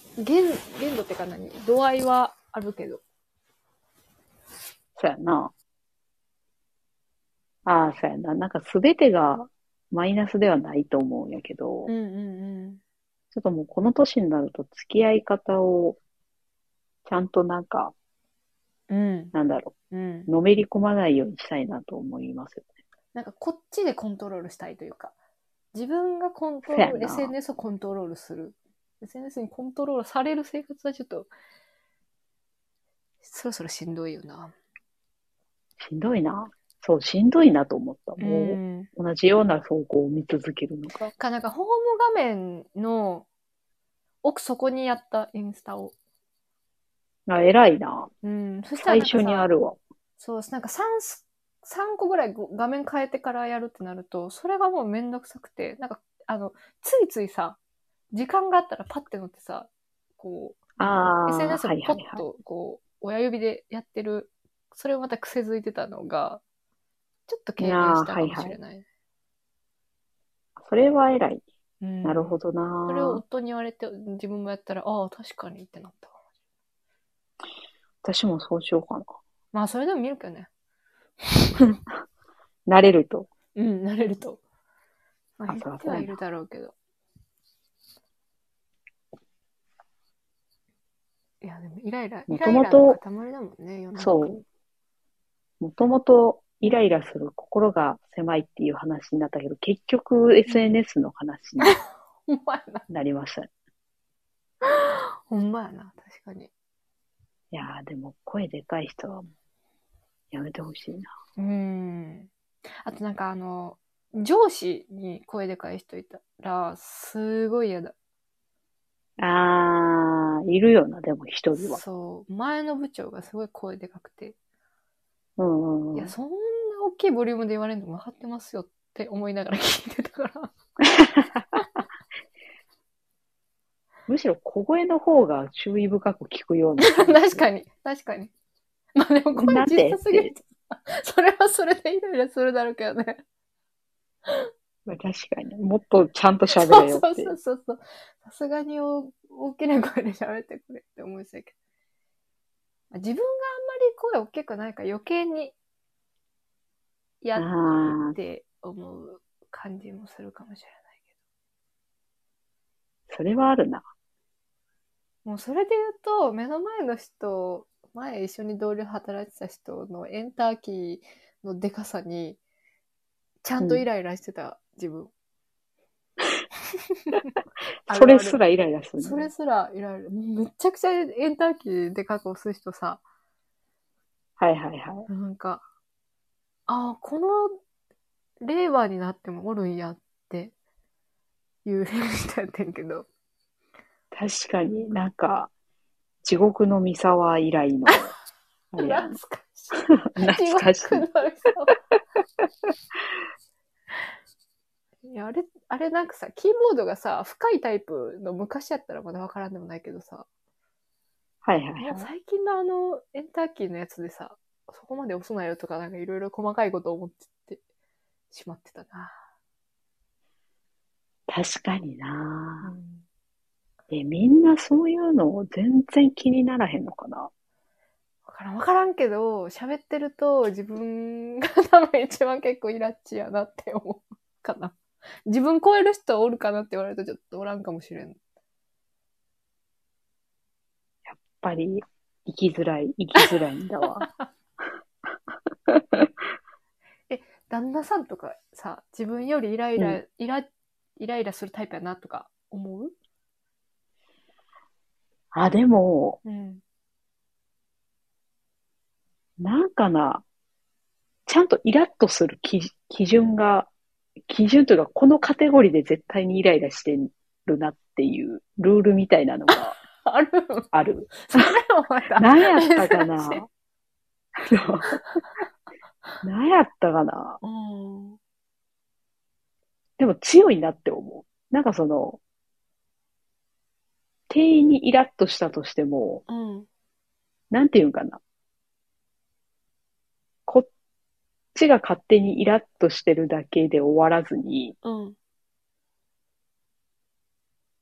限限度ってか何度合いはあるけど。そうやな。ああ、そうやな。なんかすべてがマイナスではないと思うんやけど、うんうんちょっともうこの年になると付き合い方をちゃんとなんか、うん。うんなんだろうんう、。のめり込まないようにしたいなと思いますよね。なんかこっちでコントロールしたいというか、自分がコントローそうル、やな SNS をコントロールする。SNS にコントロールされる生活はちょっと、そろそろしんどいよな。しんどいな。そう、しんどいなと思った。うもう、ん。同じような走行を見続けるのが。か、なんかホーム画面の奥底にやったインスタを。あ、偉いな。うん。そしたらな最んかさ初にあるわ。そうです。なんか3す、三個ぐらいご画面変えてからやるってなると、それがもうめんどくさくて、なんか、あの、ついついさ、時間があったらパッて乗ってさ、こあう、あ、 SNS をはいポはいッはい。と、こう、親指でやってる、それをまた癖づいてたのが、ちょっと軽減したかもしれない。それは偉い。うんなるほどな。それを夫に言われて、自分もやったら、ああ、確かにってなった。私もそうしようかまあ、それでも見るけどね。な。慣れると。うん、慣れると。まあ、あ減そうだってはいるだろうけど。いや、でもイライラ、イもラとイラもとの塊だもんね、世の中そう。もともとイライラする心が狭いっていう話になったけど、結局 SNS の話にほんまやな。なりました ね。ほんまやな、確かに。いやー、でも声でかい人はもうやめてほしいな。うん。あとなんかあの、上司に声でかい人いたら、すごい嫌だ。あー、いるよな、でも一人は。そう。前の部長がすごい声でかくて、うんうんいうや、ん。そんな大きいボリュームで言われるの分かってますよって思いながら聞いてたから。。むしろ小声の方が注意深く聞くような 確かに、確かに。まあでも声なん小でさすぎる。それはそれでイライラするだろうけどね。まあ確かに。もっとちゃんと喋それうよそっうて。そうそうそう。さすがに大大きな声で喋ってくれって思いそうやけど。自分があんまり声大きくないから余計にやあっあ、て思う感じもするかもしれないけそれはあるな。ど。もうそれで言うと、目の前の人、前一緒に同僚働いてた人のエンターキーのでかさに、ちゃんとイライラしてた、自分。あるある それすらイライラするね。それすらいられる。もうめちゃくちゃエンターキーで確保する人さ、はいはいはい。なんか、ああ、この令和になってもおるんやっていう 人やってんけど、確かになんか、地獄の三沢以 来の、あれ懐やかなし懐かしい。地獄の人いや、あれ、あれなんかさ、キーボードがさ、深いタイプの昔やったらまだわからんでもないけどさ、はいはいいやはい。最近のあの、エンターキーのやつでさ、そこまで押すなよとか、なんかいろいろ細かいことを思っててしまってたな。確かになえ、みんなそういうのを全然気にならへんのかな。わからん、わからんけど、喋ってると自分が多分一番結構イラッチやなって思うかな。自分超える人おるかなって言われるとちょっとおらんかもしれん。やっぱり、生きづらい、生きづらいん だわ。旦那さんとかさ、自分よりイライラ、うんイラ、イライラするタイプやなとか思うあ、でも、うん。なんかな、ちゃんとイラッとする基基準が、基準というか、このカテゴリーで絶対にイライラしてるなっていうルールみたいなのが ある ある。それもまた。何やったかなそう何やったかな。うん。でも強いなって思う。なんかその、店員にイラッとしたとしても、うん。なんていうんかな。こっちが勝手にイラッとしてるだけで終わらずに、うん。